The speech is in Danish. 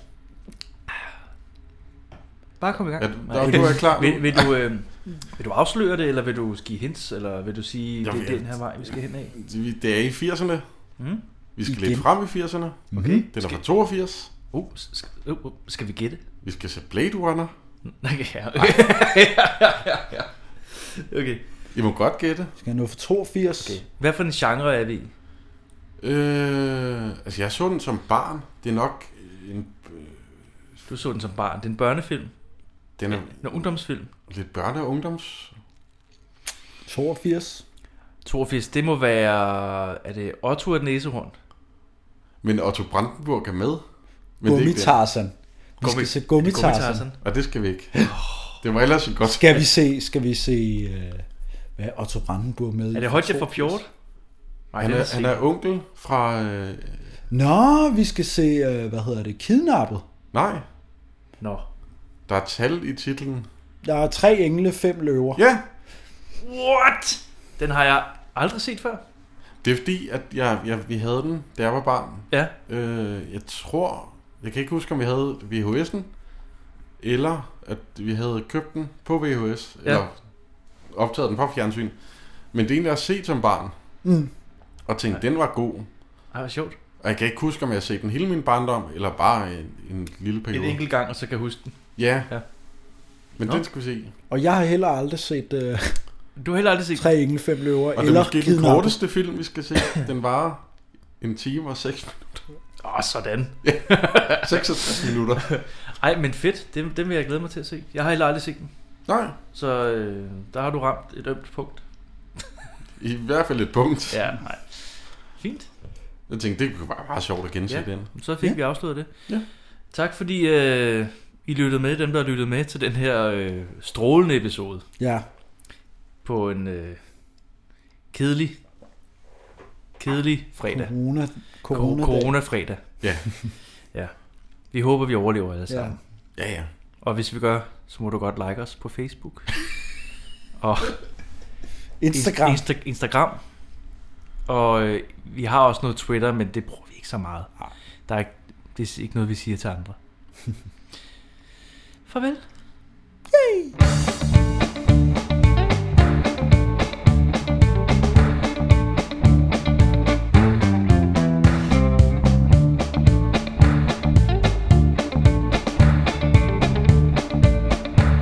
Bare kom i gang. Er du- der- du er klar nu. Vil, vil, du, øh, vil du afsløre det, eller vil du give hints, eller vil du sige, Jeg det ved- er den her vej, vi skal hen af? Vi- Det er i 80'erne. Mm. Vi skal Igen. lidt frem i 80'erne. Okay. Den er fra 82. Uh, skal, uh, uh, skal vi gætte? Vi skal se Blade Runner. Okay, ja, okay. okay. I må godt gætte. Skal jeg nå for 82? Okay. Hvad for en genre er vi i? Øh, altså, jeg så den som barn. Det er nok en, Du så den som barn. Det er en børnefilm. den er En ungdomsfilm. lidt børne- og ungdoms... 82? 82, det må være... Er det Otto af den næsehorn? Men Otto Brandenburg er med. Men det er ikke det. Gummitarsen. Gummi- Vi skal se Er det Gummitarsen. Gummitarsen? Og det skal vi ikke. Det var ellers et godt Skal vi se, skal vi se øh, hvad er Otto Brandenburg med? i? Er det Hodja fra Pjort? Nej, han, det er, er han er onkel fra... Øh, Nå, vi skal se, øh, hvad hedder det, Kidnappet. nej. Nå. Der er tal i titlen. Der er tre engle, fem løver. Ja. What? Den har jeg aldrig set før. Det er fordi, at jeg, jeg, vi havde den, da jeg var barn. Ja. Øh, jeg tror... Jeg kan ikke huske, om vi havde VHS'en, eller at vi havde købt den på VHS, Ja. eller optaget den på fjernsyn. Men det er en, jeg har set som barn, Mm. og tænkte, den var god. Ej, hvor sjovt. Og jeg kan ikke huske, om jeg har set den hele min barndom, eller bare en, en lille En periode. enkelt gang, og så kan jeg huske den. Ja. ja. Men Nå. den skal vi se. Og jeg har heller aldrig set... Øh, du har heller aldrig set... Tre engle, fem løver, Og det er eller måske den Kidnappet. korteste film, vi skal se. Den varer en time og seks minutter. Åh, oh, sådan. 66 minutter. Ej, men fedt. Den, den vil jeg glæde mig til at se. Jeg har heller aldrig set den. Nej. Så øh, der har du ramt et ømt punkt. I hvert fald et punkt. Ja, nej. Fint. Jeg tænkte, det kunne være meget sjovt at gense Ja, den. så fik ja. vi afsløret det. Ja. Tak fordi øh, I lyttede med, dem der lyttede med til den her øh, strålende episode. Ja. På en øh, kedelig, kedelig fredag. Corona, corona coronadag. corona-fredag. Ja. ja. Vi håber, vi overlever alle sammen. Ja, ja. Og hvis vi gør, så må du godt like os på Facebook. og Instagram. Insta- Instagram. Og øh, vi har også noget Twitter, men det bruger vi ikke så meget. Der er ikke, det er ikke noget, vi siger til andre. Farvel.